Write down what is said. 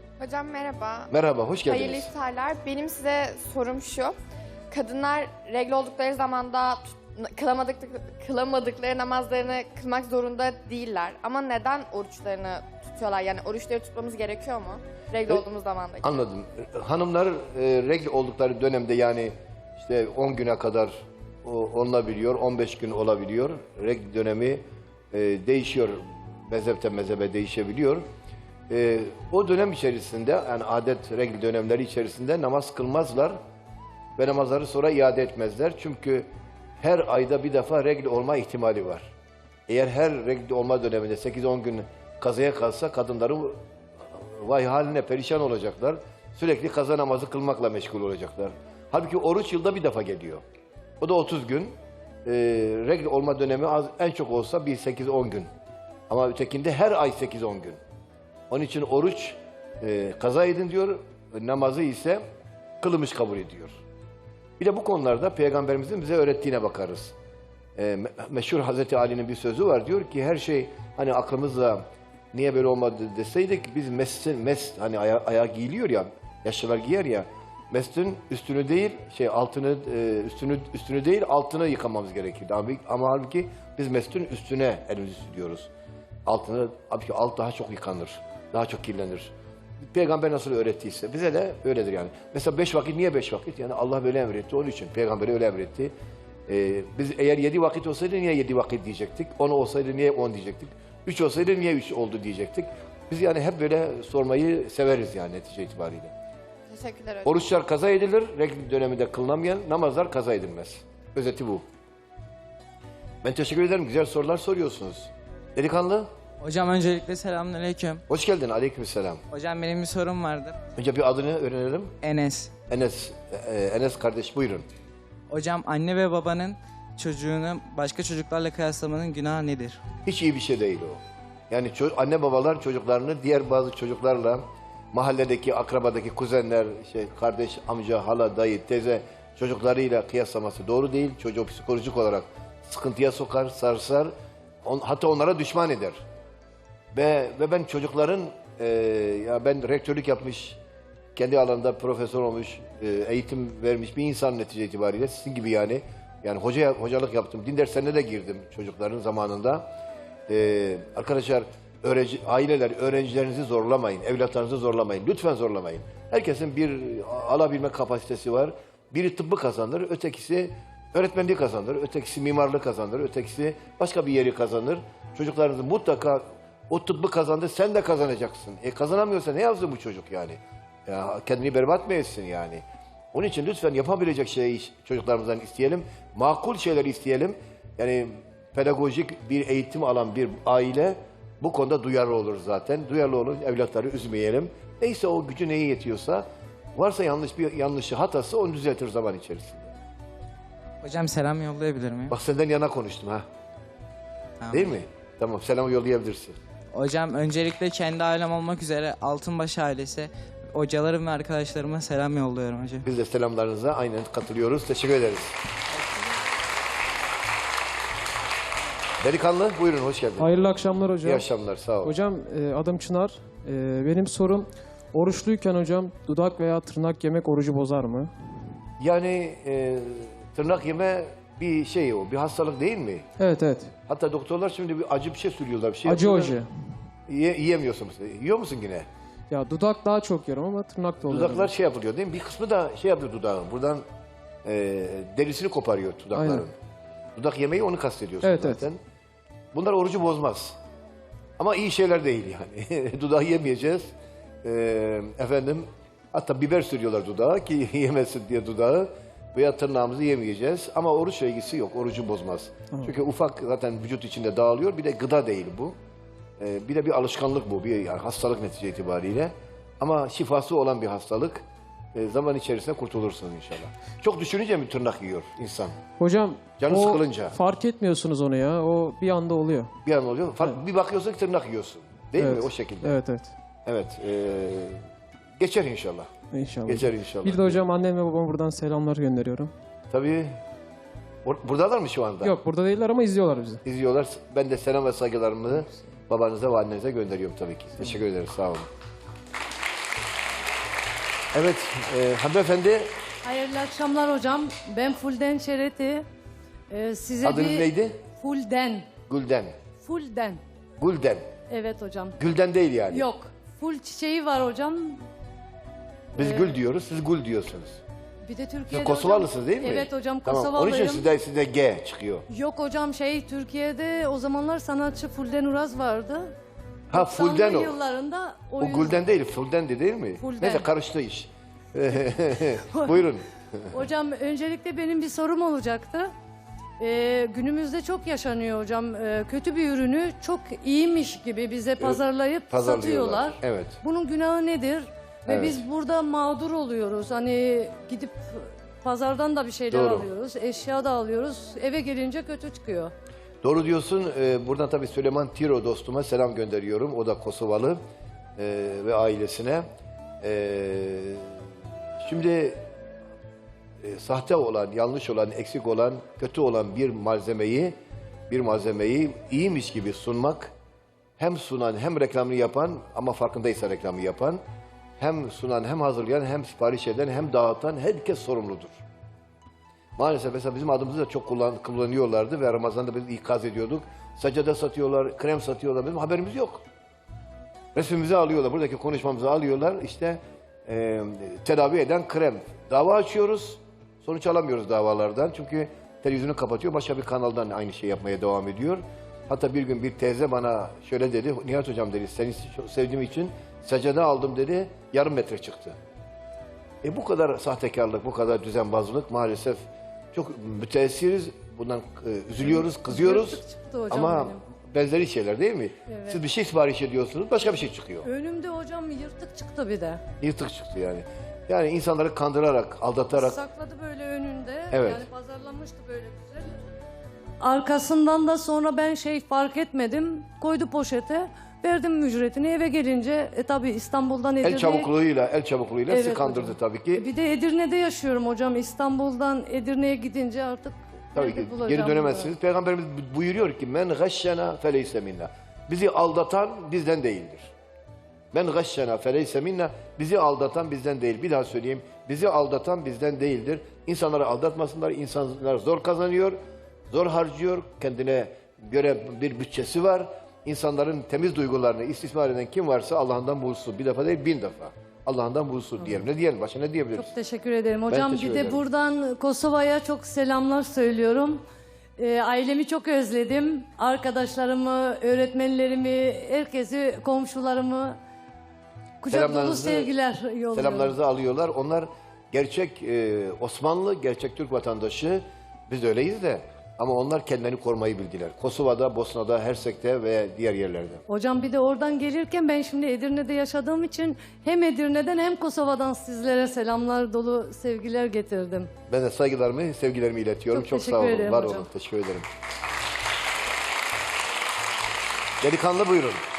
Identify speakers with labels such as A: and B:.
A: Hocam merhaba.
B: Merhaba, hoş geldiniz.
A: Hayırlı iftarlar. Benim size sorum şu. Kadınlar regl oldukları zamanda tut- kılamadık, kılamadıkları namazlarını kılmak zorunda değiller. Ama neden oruçlarını tutuyorlar? Yani oruçları tutmamız gerekiyor mu? Regl
B: Evet.
A: olduğumuz zamandaki.
B: Anladım. E, Hanımlar e, regl oldukları dönemde yani işte 10 güne kadar o, olunabiliyor, 15 gün olabiliyor. Regl dönemi e, değişiyor. Mezhepten mezhebe değişebiliyor. E, o dönem içerisinde yani adet regl dönemleri içerisinde namaz kılmazlar ve namazları sonra iade etmezler. Çünkü her ayda bir defa regl olma ihtimali var. Eğer her regl olma döneminde 8-10 gün kazaya kalsa kadınların vay haline perişan olacaklar. Sürekli kaza namazı kılmakla meşgul olacaklar. Halbuki oruç yılda bir defa geliyor. O da 30 gün. Ee, regl olma dönemi az, en çok olsa bir 8-10 gün. Ama ötekinde her ay 8-10 gün. Onun için oruç e, kaza edin diyor, namazı ise kılmış kabul ediyor. Bir de bu konularda Peygamberimizin bize öğrettiğine bakarız. E, me- meşhur Hazreti Ali'nin bir sözü var. Diyor ki her şey hani aklımızla niye böyle olmadı deseydik biz mestin, mest hani aya, ayağa giyiliyor ya, yaşlılar giyer ya. Mestin üstünü değil, şey altını e, üstünü üstünü değil altını yıkamamız gerekirdi. Ama, ama halbuki biz mestin üstüne elimizi sürüyoruz. Altını, halbuki alt daha çok yıkanır, daha çok kirlenir. Peygamber nasıl öğrettiyse bize de öyledir yani. Mesela beş vakit niye beş vakit? Yani Allah böyle emretti onun için. Peygamber öyle emretti. Ee, biz eğer yedi vakit olsaydı niye yedi vakit diyecektik? On olsaydı niye on diyecektik? Üç olsaydı niye üç oldu diyecektik? Biz yani hep böyle sormayı severiz yani netice itibariyle.
A: Teşekkürler hocam.
B: Oruçlar kaza edilir, regl döneminde kılınamayan namazlar kaza edilmez. Özeti bu. Ben teşekkür ederim. Güzel sorular soruyorsunuz. Delikanlı,
C: Hocam öncelikle selamünaleyküm.
B: hoş geldin. Aleykümselam.
C: Hocam benim bir sorum vardı.
B: Önce bir adını öğrenelim.
C: Enes.
B: Enes, e, Enes kardeş buyurun.
C: Hocam anne ve babanın çocuğunu başka çocuklarla kıyaslamanın günahı nedir?
B: Hiç iyi bir şey değil o. Yani anne babalar çocuklarını diğer bazı çocuklarla mahalledeki, akrabadaki kuzenler, şey, kardeş, amca, hala, dayı, teyze çocuklarıyla kıyaslaması doğru değil. Çocuğu psikolojik olarak sıkıntıya sokar, sarsar. On- hatta onlara düşman eder. Ve, ve ben çocukların, e, ya ben rektörlük yapmış, kendi alanında profesör olmuş, e, eğitim vermiş bir insan netice itibariyle sizin gibi yani. Yani hoca hocalık yaptım. Din derslerine de girdim çocukların zamanında. E, arkadaşlar öğrenci, aileler öğrencilerinizi zorlamayın, evlatlarınızı zorlamayın. Lütfen zorlamayın. Herkesin bir alabilme kapasitesi var. Biri tıbbı kazanır, ötekisi öğretmenliği kazanır, ötekisi mimarlığı kazanır, ötekisi başka bir yeri kazanır. Çocuklarınızı mutlaka o tıbbı kazandı, sen de kazanacaksın. E kazanamıyorsa ne yazdı bu çocuk yani? Ya kendini berbat mı etsin yani? Onun için lütfen yapabilecek şeyi çocuklarımızdan isteyelim. Makul şeyler isteyelim. Yani pedagojik bir eğitim alan bir aile bu konuda duyarlı olur zaten. Duyarlı olun, evlatları üzmeyelim. Neyse o gücü neye yetiyorsa, varsa yanlış bir yanlışı, hatası onu düzeltir zaman içerisinde.
C: Hocam selam yollayabilir miyim?
B: Bak senden yana konuştum ha.
C: Tamam.
B: Değil mi? Tamam, selam yollayabilirsin.
C: Hocam öncelikle kendi ailem olmak üzere Altınbaş ailesi, hocalarım ve arkadaşlarıma selam yolluyorum hocam.
B: Biz de selamlarınıza aynen katılıyoruz. Teşekkür ederiz. Delikanlı buyurun hoş geldin.
D: Hayırlı akşamlar hocam.
B: İyi akşamlar sağ ol.
D: Hocam e, adım Çınar. E, benim sorum oruçluyken hocam dudak veya tırnak yemek orucu bozar mı?
B: Yani e, tırnak yeme bir şey o, bir hastalık değil mi?
D: Evet evet.
B: Hatta doktorlar şimdi bir acı bir şey sürüyorlar. Bir şey
D: Acı
B: yapıyorlar. Yiye, yiyemiyorsun. Yiyor musun yine?
D: Ya dudak daha çok yerim ama tırnak da oluyor.
B: Dudaklar şey yapılıyor değil mi? Bir kısmı da şey yapıyor dudağın. Buradan e, derisini koparıyor dudakların.
D: Aynen.
B: Dudak yemeği onu kastediyorsun
D: Evet, evet.
B: zaten. Bunlar orucu bozmaz. Ama iyi şeyler değil yani. Dudağı yemeyeceğiz. E, efendim hatta biber sürüyorlar dudağa ki yemesin diye dudağı. Veya tırnağımızı yemeyeceğiz. Ama oruçla ilgisi yok. Orucu bozmaz. Çünkü ufak zaten vücut içinde dağılıyor. Bir de gıda değil bu. Ee, bir de bir alışkanlık bu, bir yani hastalık netice itibariyle. Ama şifası olan bir hastalık. Ee, zaman içerisinde kurtulursun inşallah. Çok düşününce mi tırnak yiyor insan?
D: Hocam
B: Canı
D: o
B: sıkılınca.
D: fark etmiyorsunuz onu ya. O bir anda oluyor.
B: Bir an oluyor. Fark, Bir bakıyorsun ki tırnak yiyorsun. Değil mi?
D: Evet.
B: O şekilde.
D: Evet evet.
B: Evet. ee, geçer inşallah.
D: İnşallah.
B: Geçer inşallah.
D: Bir de hocam annem ve babama buradan selamlar gönderiyorum.
B: Tabii. Bur- Buradalar mı şu anda?
D: Yok burada değiller ama izliyorlar bizi.
B: İzliyorlar. Ben de selam ve saygılarımı babanıza ve annenize gönderiyorum tabii ki. Teşekkür ederiz. Sağ olun. Evet. E, hanımefendi
E: Hayırlı akşamlar hocam. Ben Fulden Şereti. Ee, size
B: adınız
E: bir...
B: neydi?
E: Fulden.
B: Gülden.
E: Fulden.
B: Gülden.
E: Evet hocam.
B: Gülden değil yani.
E: Yok. Ful çiçeği var hocam.
B: Biz gül diyoruz, siz gül diyorsunuz.
E: Bir de Türkiye'de
B: Kosovalısınız
E: hocam-
B: değil mi?
E: Evet hocam
B: Tamam. Onun için
E: Kosovalıyım.
B: sizde, sizde G çıkıyor.
E: Yok hocam şey Türkiye'de o zamanlar sanatçı Fulden Uraz vardı.
B: Ha
E: 90'lı
B: Fulden o.
E: yıllarında o,
B: O
E: yüzden-
B: Gülden değil, Fulden de değil mi?
E: Fulden.
B: Neyse karıştı iş. Buyurun.
E: Hocam öncelikle benim bir sorum olacaktı. Ee, günümüzde çok yaşanıyor hocam. Ee, kötü bir ürünü çok iyiymiş gibi bize pazarlayıp
B: Pazarlıyorlar.
E: satıyorlar.
B: Evet.
E: Bunun günahı nedir? Ve
B: Evet.
E: biz burada mağdur oluyoruz. Hani gidip pazardan da bir şeyler
B: Doğru.
E: alıyoruz, eşya da alıyoruz. Eve gelince kötü çıkıyor.
B: Doğru diyorsun. Ee, buradan tabii Süleyman Tiro dostuma selam gönderiyorum. O da Kosovalı ee, ve ailesine. Ee, şimdi e, sahte olan, yanlış olan, eksik olan, kötü olan bir malzemeyi bir malzemeyi iyiymiş gibi sunmak hem sunan hem reklamını yapan ama farkındaysa reklamı yapan hem sunan hem hazırlayan hem sipariş eden hem dağıtan herkes sorumludur. Maalesef mesela bizim adımızı da çok kullan, kullanıyorlardı ve Ramazan'da biz ikaz ediyorduk. Sacada satıyorlar, krem satıyorlar. Bizim haberimiz yok. Resmimizi alıyorlar, buradaki konuşmamızı alıyorlar. İşte e, tedavi eden krem. Dava açıyoruz, sonuç alamıyoruz davalardan. Çünkü televizyonu kapatıyor, başka bir kanaldan aynı şey yapmaya devam ediyor. Hatta bir gün bir teyze bana şöyle dedi, Nihat Hocam dedi, seni sevdiğim için sacada aldım dedi, yarım metre çıktı. E bu kadar sahtekarlık, bu kadar düzenbazlık maalesef çok müteessiriz. Bundan e, üzülüyoruz, kızıyoruz.
E: Hocam
B: Ama
E: benim.
B: benzeri şeyler değil mi? Siz bir şey sipariş ediyorsunuz, başka bir şey çıkıyor.
E: Önümde hocam yırtık çıktı bir de.
B: Yırtık çıktı yani. Yani insanları kandırarak, aldatarak
E: Sakladı böyle önünde.
B: Evet.
E: Yani pazarlamıştı böyle güzel. Arkasından da sonra ben şey fark etmedim. Koydu poşete. Verdim ücretini eve gelince e tabi İstanbul'dan Edirne'ye...
B: el çabukluğuyla, el çabukluğuyla
E: Evet
B: kandırdı
E: hocam.
B: tabii
E: E
B: ki.
E: Bir de Edirne'de yaşıyorum hocam. İstanbul'dan Edirne'ye gidince artık
B: Tabii
E: nerede
B: ki
E: bulacağım
B: geri
E: bunu?
B: dönemezsiniz. Peygamberimiz bu- buyuruyor ki men gashşena feleyse minna. Bizi aldatan bizden değildir. Men gashşena feleyse minna. Bizi aldatan bizden değil. Bir daha söyleyeyim. Bizi aldatan bizden değildir. İnsanları aldatmasınlar. İnsanlar zor kazanıyor. Zor harcıyor. Kendine göre bir bütçesi var. İnsanların temiz duygularını istismar eden kim varsa Allah'ından bulsun. Bir defa değil bin defa. Allah'ından bulsun diyelim. Ne diyelim? Başka ne diyebiliriz?
E: Çok teşekkür ederim. Hocam
B: teşekkür
E: bir de
B: ederim.
E: buradan Kosova'ya çok selamlar söylüyorum. Ee, ailemi çok özledim. Arkadaşlarımı, öğretmenlerimi, herkesi, komşularımı kucak dolu
B: Selamlarınızı-
E: sevgiler yolluyorum.
B: Selamlarınızı alıyorlar. Onlar gerçek e, Osmanlı, gerçek Türk vatandaşı. Biz de öyleyiz de. Ama onlar kendilerini korumayı bildiler. Kosova'da, Bosna'da, Hersek'te ve diğer yerlerde.
E: Hocam bir de oradan gelirken ben şimdi Edirne'de yaşadığım için hem Edirne'den hem Kosova'dan sizlere selamlar dolu sevgiler getirdim.
B: Ben de saygılarımı, sevgilerimi iletiyorum.
E: Çok
B: Çok, sağ
E: teşekkür
B: olun,
E: ederim
B: var
E: hocam.
B: olun. Teşekkür ederim. Delikanlı buyurun.